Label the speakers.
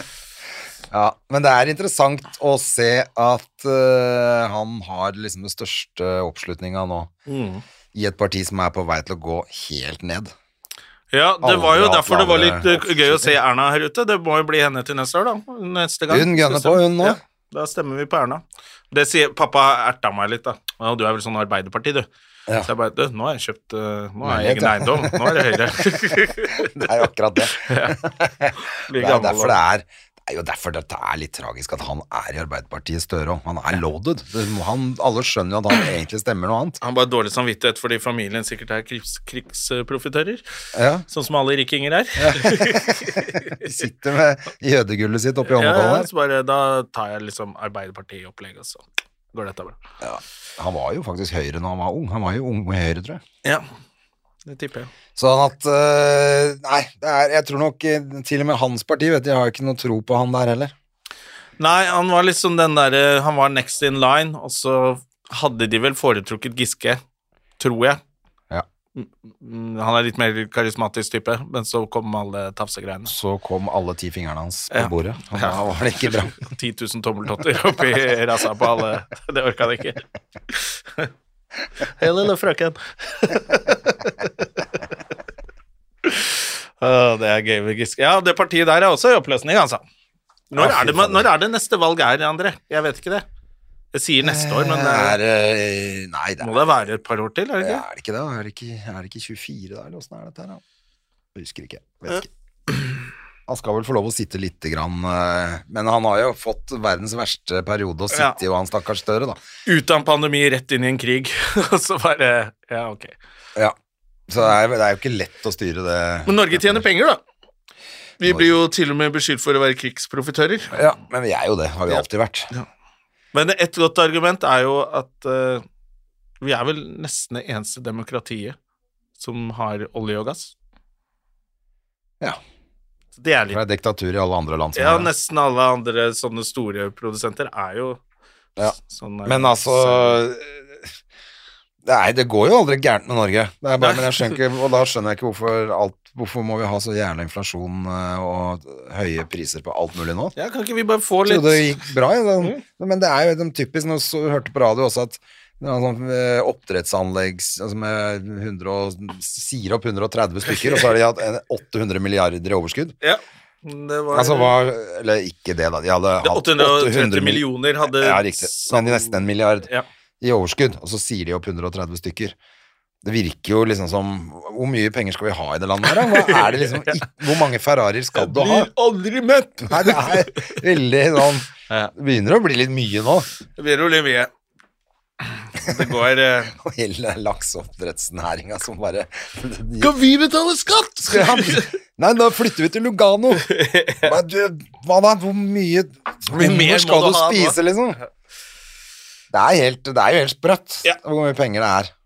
Speaker 1: Ja, men det er interessant å se at eh, han har liksom den største oppslutninga nå
Speaker 2: Mm.
Speaker 1: i et parti som er på vei til å gå helt ned.
Speaker 2: Ja, det
Speaker 1: Aldri
Speaker 2: var jo
Speaker 1: hatt
Speaker 2: derfor det var
Speaker 1: lavere
Speaker 2: litt uh, gøy å se Erna her ute. Det må jo bli henne til neste år, da. Neste gang.
Speaker 1: Hun gønner
Speaker 2: Skal vi se.
Speaker 1: på, hun nå.
Speaker 2: Ja, da stemmer vi på Erna. Det sier Pappa erta meg litt, da. Å, du er vel sånn Arbeiderparti, du.
Speaker 1: Ja.
Speaker 2: Så jeg bare Du, nå har jeg kjøpt uh, Nå har
Speaker 1: Leilighet,
Speaker 2: jeg egen
Speaker 1: ja.
Speaker 2: eiendom. Nå er det Høyre.
Speaker 1: Det er jo akkurat det.
Speaker 2: Blir
Speaker 1: Det er
Speaker 2: gammel og-
Speaker 1: derfor det er, er jo derfor dette er litt tragisk at han er i Arbeiderpartiet Støre òg. Han er loaded. Det må- Han, alle skjønner jo at han egentlig stemmer noe annet.
Speaker 2: Han har bare dårlig samvittighet fordi familien sikkert er krigs, krigsprofitører.
Speaker 1: Ja,
Speaker 2: Sånn som alle rikinger er.
Speaker 1: Sitter med jødegullet sitt oppi
Speaker 2: Ja,
Speaker 1: håndballen der.
Speaker 2: så bare, da tar jeg liksom Arbeiderparti-opplegg, og så går dette bra.
Speaker 1: Han var jo faktisk Høyre når han var ung. Han var jo ung med Høyre, tror jeg.
Speaker 2: Ja, det tipper jeg.
Speaker 1: Sånn at øh, Nei, det er, jeg tror nok eh, til og med hans parti vet du, Jeg har ikke noe tro på han der heller.
Speaker 2: Nei, han var liksom den derre Han var next in line, og så hadde de vel foretrukket Giske, tror jeg.
Speaker 1: Ja.
Speaker 2: Mm, Han er litt mer karismatisk type, men så kom alle tafsegreiene.
Speaker 1: Så kom alle ti fingrene hans på
Speaker 2: Ja.
Speaker 1: bordet, og
Speaker 2: Ja.
Speaker 1: da var det ikke bra.
Speaker 2: 10 000 tommeltotter oppi rassa på alle. Det orka han ikke. Hei, lille frøken. Å, det er gøy med Giske. Ja, det partiet der er også i oppløsning, altså. Når,
Speaker 1: Ja, fy
Speaker 2: er, det,
Speaker 1: faen.
Speaker 2: når er det neste valg er, André? Jeg vet ikke det. Jeg sier neste år, men
Speaker 1: Det er eh, Nei, det
Speaker 2: Må
Speaker 1: er,
Speaker 2: det være et par år til, er det
Speaker 1: er
Speaker 2: ikke?
Speaker 1: det ikke det? Er det ikke, er det ikke 24 da, eller åssen er dette her, da? Jeg Husker ikke. Vet ikke. Han skal vel få lov å sitte lite grann, eh, men han har jo fått verdens verste periode å
Speaker 2: Ja.
Speaker 1: sitte i, og han stakkars Støre, da.
Speaker 2: Ut av en pandemi, rett inn i en krig, og så bare Ja, ok.
Speaker 1: Ja. Så det er, det er jo ikke lett å styre det.
Speaker 2: Men Norge tjener penger, da. Vi
Speaker 1: Norge.
Speaker 2: blir jo til og med beskyldt for å være krigsprofitører.
Speaker 1: Ja, men vi er jo det, har vi
Speaker 2: Ja.
Speaker 1: alltid vært.
Speaker 2: Men et godt argument er jo at eh, vi er vel nesten det eneste demokratiet som har olje og gass.
Speaker 1: Ja.
Speaker 2: Så Det er
Speaker 1: For det
Speaker 2: litt
Speaker 1: er diktatur i alle andre land. som
Speaker 2: Ja,
Speaker 1: er det.
Speaker 2: nesten alle andre sånne store produsenter er jo
Speaker 1: Ja.
Speaker 2: sånn
Speaker 1: Men altså Nei, det går jo aldri gærent med Norge. Det er bare, men jeg skjønner ikke, og da skjønner jeg ikke hvorfor alt Hvorfor må vi ha så jævla inflasjon eh, og høye priser på alt mulig nå?
Speaker 2: Ja, kan ikke vi bare få
Speaker 1: Jeg
Speaker 2: litt Mm.
Speaker 1: trodde det gikk bra, ja, den- men det er jo de typisk Nå så, hørte på radio også at det var sånn eh, oppdrettsanlegg s- altså med 100 og, sier opp 130 stykker, og så har de hatt eh, 800 milliarder i overskudd.
Speaker 2: Ja. Det var
Speaker 1: Altså var Eller ikke det, da. De hadde
Speaker 2: Det
Speaker 1: hatt
Speaker 2: 830
Speaker 1: mil-
Speaker 2: millioner hadde
Speaker 1: Ja, riktig. Men nesten en milliard
Speaker 2: Ja.
Speaker 1: i overskudd, og så sier de opp 130 stykker. Det virker jo liksom som Hvor mye penger skal vi ha i det landet her, da? Hva er det liksom, ikk- hvor mange Ferrarier skal du ha?
Speaker 2: Blir aldri mett!
Speaker 1: Nei, det er veldig sånn
Speaker 2: Ja.
Speaker 1: Det begynner å bli litt mye nå.
Speaker 2: Det blir jo litt mye. Det går eh,
Speaker 1: Og hele lakseoppdrettsnæringa som bare
Speaker 2: Skal vi betale skatt?!
Speaker 1: Nei, da flytter vi til Lugano! Hva, du, hva da? Hvor
Speaker 2: mye
Speaker 1: mye
Speaker 2: mer må
Speaker 1: hummer skal
Speaker 2: du ha,
Speaker 1: du
Speaker 2: da?
Speaker 1: spise, liksom? Det er, helt, det er jo helt sprøtt
Speaker 2: Ja.
Speaker 1: hvor mye penger det er.